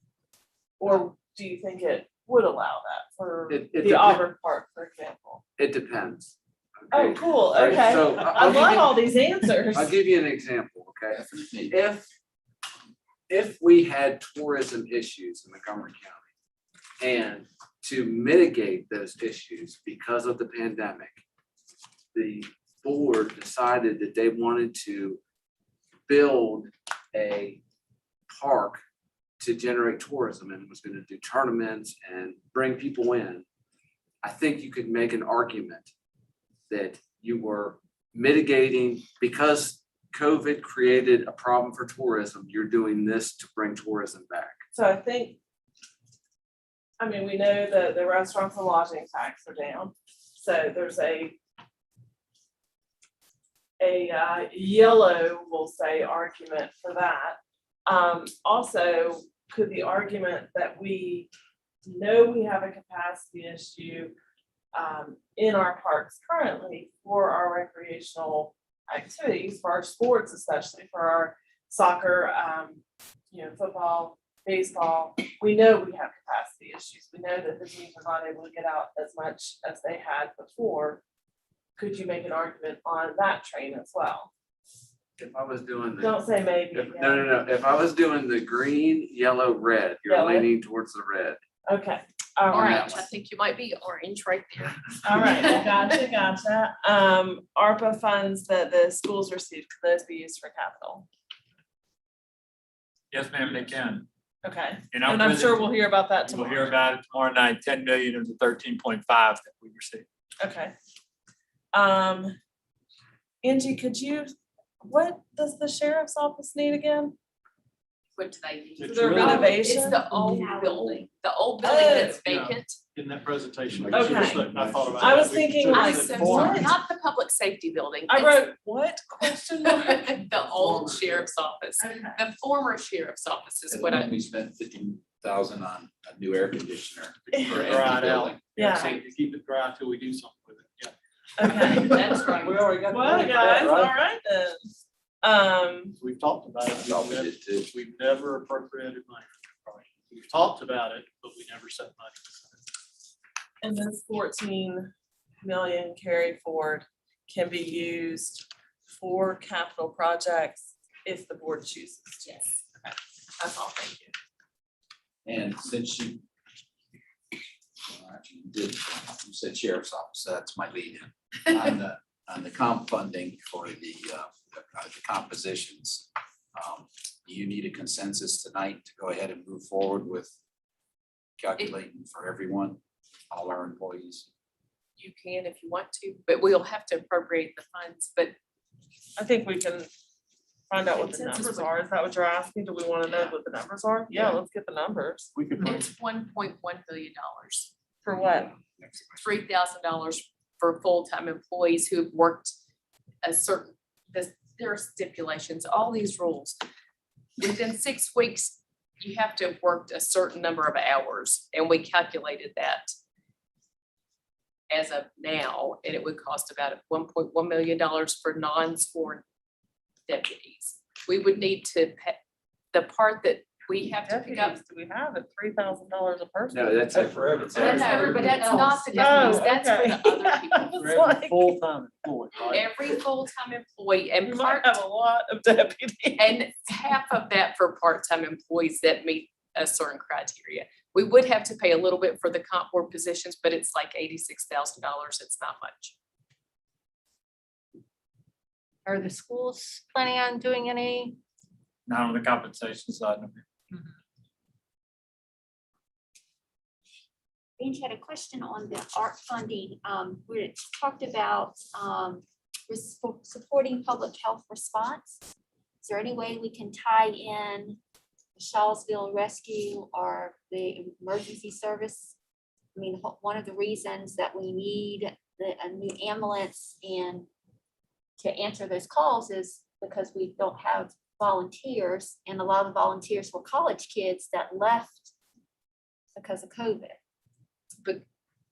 Or do you think it would allow that for It- it the depen- Auburn Park, for example? It depends. Oh, okay? cool, Right, okay. So uh, I- I I'll give love you, all these answers. I'll give you an example, okay? If, if we had tourism issues in Montgomery County and to mitigate those issues because of the pandemic, the board decided that they wanted to build a park to generate tourism and was gonna do tournaments and bring people in. I think you could make an argument that you were mitigating, because COVID created a problem for tourism, you're doing this to bring tourism back. So I think, I mean, we know that the restaurants and lodging tax are down, so there's a a uh, yellow, we'll say, argument for that. Um, also, could the argument that we know we have a capacity issue um, in our parks currently for our recreational activities, for our sports especially, for our soccer, um, you know, football, baseball, we know we have capacity issues. We know that the teams are not able to get out as much as they had before. Could you make an argument on that train as well? If I was doing the, Don't say maybe. if- no, no, no, if I was doing the green, yellow, red, you're Yellow. leaning towards the red. Okay, all Or right, not. Orange, I think you might be orange right there. all right, well, gotcha, gotcha. Um, ARPA funds that the schools received, could those be used for capital? Yes, ma'am, they can. Okay, And and I'm sure we'll hear about that We'll hear tomorrow. about it tomorrow night, ten million of the thirteen point five that we received. Okay. Um, Angie, could you, what does the sheriff's office need again? What do they need? The The drill. renovation? It's the old building, the old building that's Oh. Yeah. vacant. in that presentation. Okay. I thought about I was that. thinking We like I took said, the form. what? not the public safety building. I it's wrote, what question mark? The old sheriff's office, Okay. the former sheriff's office is what I, we spent fifteen thousand on a new air conditioner for Right every out. building. Yeah. So you keep it dry till we do something with it, Okay. that's right. We already got. the Well, money for guys, that, all right? right then. Um, We've talked about it. I thought we did too. We've never appropriated money. for it. We've talked about it, but we never set money. and this fourteen million carried forward can be used for capital projects if the board chooses. Yes. That's all, thank you. And since you all right, you did, you said sheriff's office, that's my lead in on the, on the comp funding for the, uh, uh, the compositions. Um, do You need a consensus tonight to go ahead and move forward with calculating for everyone, all our employees. You can if you want to, but we'll have to appropriate the funds, but I think we can find out what the Consensus numbers would- are. Is that what you're asking? Do we wanna know what the numbers are? Yeah, let's get the numbers. We could put it's one point one billion dollars. For what? Three thousand dollars for full-time employees who have worked a certain, this, there are stipulations, all these rules. Within six weeks, you have to have worked a certain number of hours, and we calculated that as of now, and it would cost about one point one million dollars for non-sworn deputies. We would need to, pa- the part that we have to pick up Deputies, do we have at three thousand dollars a person? No, that's it. for every- That's no, it. no, but that's else. not the Oh, difference, that's for the okay. other people. I was for every like- full-time employee, right? Every full-time employee We and might part, have a lot of deputies. and half of that for part-time employees that meet a certain criteria. We would have to pay a little bit for the comp board positions, but it's like eighty-six thousand dollars, it's not much. Are the schools planning on doing any? Not on the compensation side. no, ma'am. Angie had a question on the art funding, um, where it talked about, um, res- supporting public health response. Is there any way we can tie in the Shawsville Rescue or the emergency service? I mean, ho- one of the reasons that we need the, a new ambulance and to answer those calls is because we don't have volunteers, and a lot of the volunteers were college kids that left because of COVID.